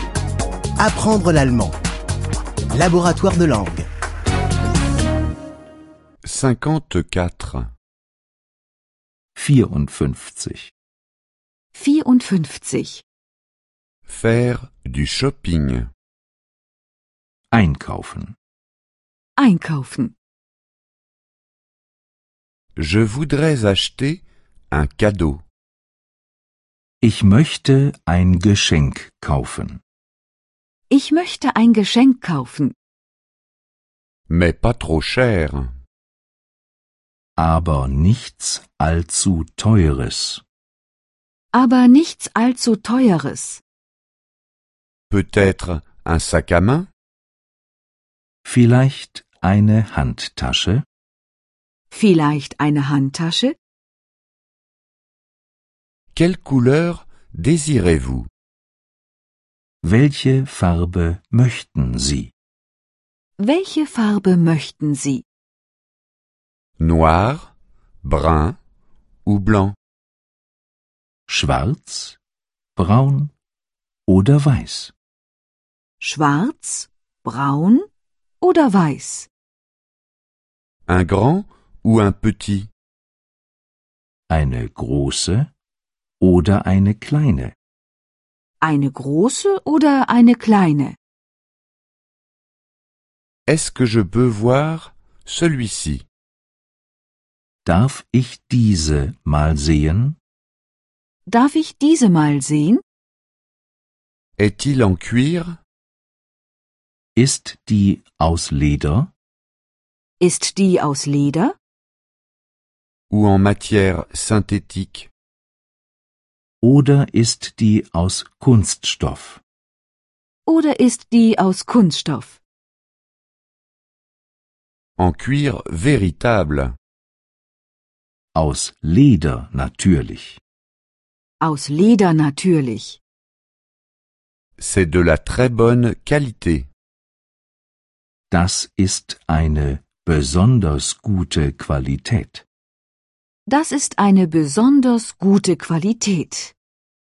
Apprendre l'allemand. Laboratoire de langue. 54. 54. 54. Faire du shopping. Einkaufen. Einkaufen. Je voudrais acheter un cadeau. Ich möchte ein Geschenk kaufen. Ich möchte ein Geschenk kaufen, Mais pas trop cher. Aber nichts allzu teures. aber nichts allzu teures. Peut-être un sac à main Vielleicht eine Handtasche? Vielleicht eine Handtasche? Quelle couleur désirez-vous Welche Farbe möchten Sie? Welche Farbe möchten Sie? Noir, brun ou blanc Schwarz, braun oder weiß? Schwarz, braun oder weiß? Un grand ou un petit Eine große oder eine kleine? Eine große oder eine kleine? Est-ce que je peux voir celui-ci Darf ich diese mal sehen? Darf ich diese mal sehen? Est-il en cuir Ist die aus Leder Ist die aus Leder ou en matière synthétique oder ist die aus Kunststoff? oder ist die aus Kunststoff? En cuir véritable Aus Leder natürlich. Aus Leder natürlich. C'est de la très bonne qualité. Das ist eine besonders gute Qualität. Das ist eine besonders gute Qualität.